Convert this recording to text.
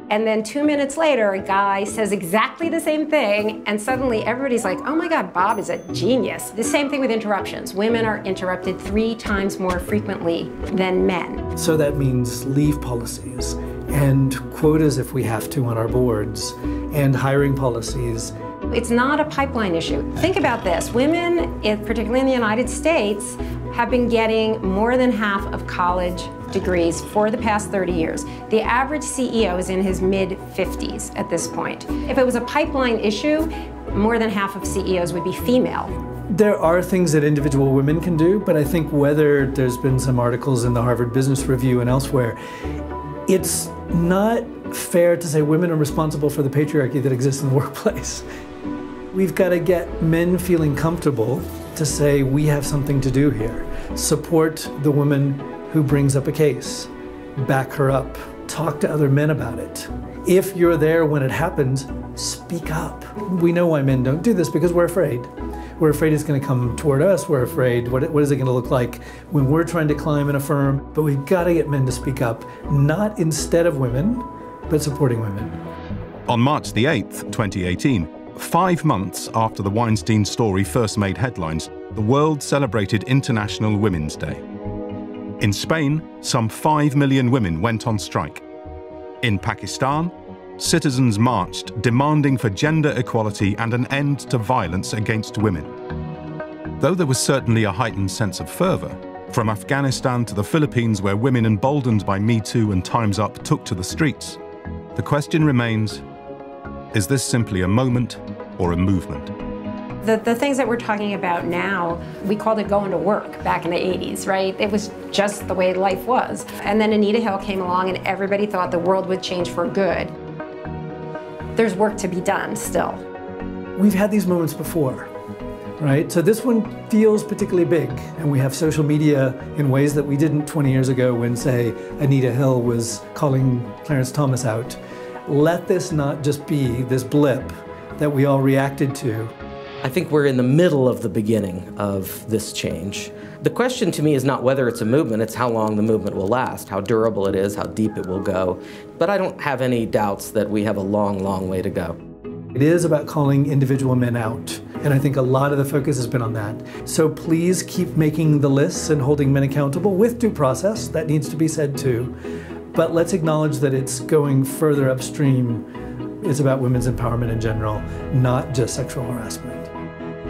and then two minutes later, a guy says exactly the same thing, and suddenly everybody's like, oh my God, Bob is a genius. The same thing with interruptions. Women are interrupted three times more frequently than men. So that means leave policies and quotas if we have to on our boards and hiring policies. It's not a pipeline issue. Think about this. Women, particularly in the United States, have been getting more than half of college degrees for the past 30 years. The average CEO is in his mid 50s at this point. If it was a pipeline issue, more than half of CEOs would be female. There are things that individual women can do, but I think whether there's been some articles in the Harvard Business Review and elsewhere, it's not fair to say women are responsible for the patriarchy that exists in the workplace. We've got to get men feeling comfortable to say we have something to do here. Support the woman who brings up a case, back her up, talk to other men about it. If you're there when it happens, speak up. We know why men don't do this because we're afraid. We're afraid it's going to come toward us. We're afraid what, what is it going to look like when we're trying to climb in a firm. But we've got to get men to speak up, not instead of women, but supporting women. On March the 8th, 2018, five months after the Weinstein story first made headlines, the world celebrated International Women's Day. In Spain, some 5 million women went on strike. In Pakistan, citizens marched demanding for gender equality and an end to violence against women. Though there was certainly a heightened sense of fervour, from Afghanistan to the Philippines where women emboldened by Me Too and Time's Up took to the streets, the question remains, is this simply a moment or a movement? The, the things that we're talking about now, we called it going to work back in the 80s, right? It was just the way life was. And then Anita Hill came along and everybody thought the world would change for good. There's work to be done still. We've had these moments before, right? So this one feels particularly big, and we have social media in ways that we didn't 20 years ago when, say, Anita Hill was calling Clarence Thomas out. Let this not just be this blip that we all reacted to. I think we're in the middle of the beginning of this change. The question to me is not whether it's a movement, it's how long the movement will last, how durable it is, how deep it will go. But I don't have any doubts that we have a long, long way to go. It is about calling individual men out. And I think a lot of the focus has been on that. So please keep making the lists and holding men accountable with due process. That needs to be said too. But let's acknowledge that it's going further upstream. It's about women's empowerment in general, not just sexual harassment.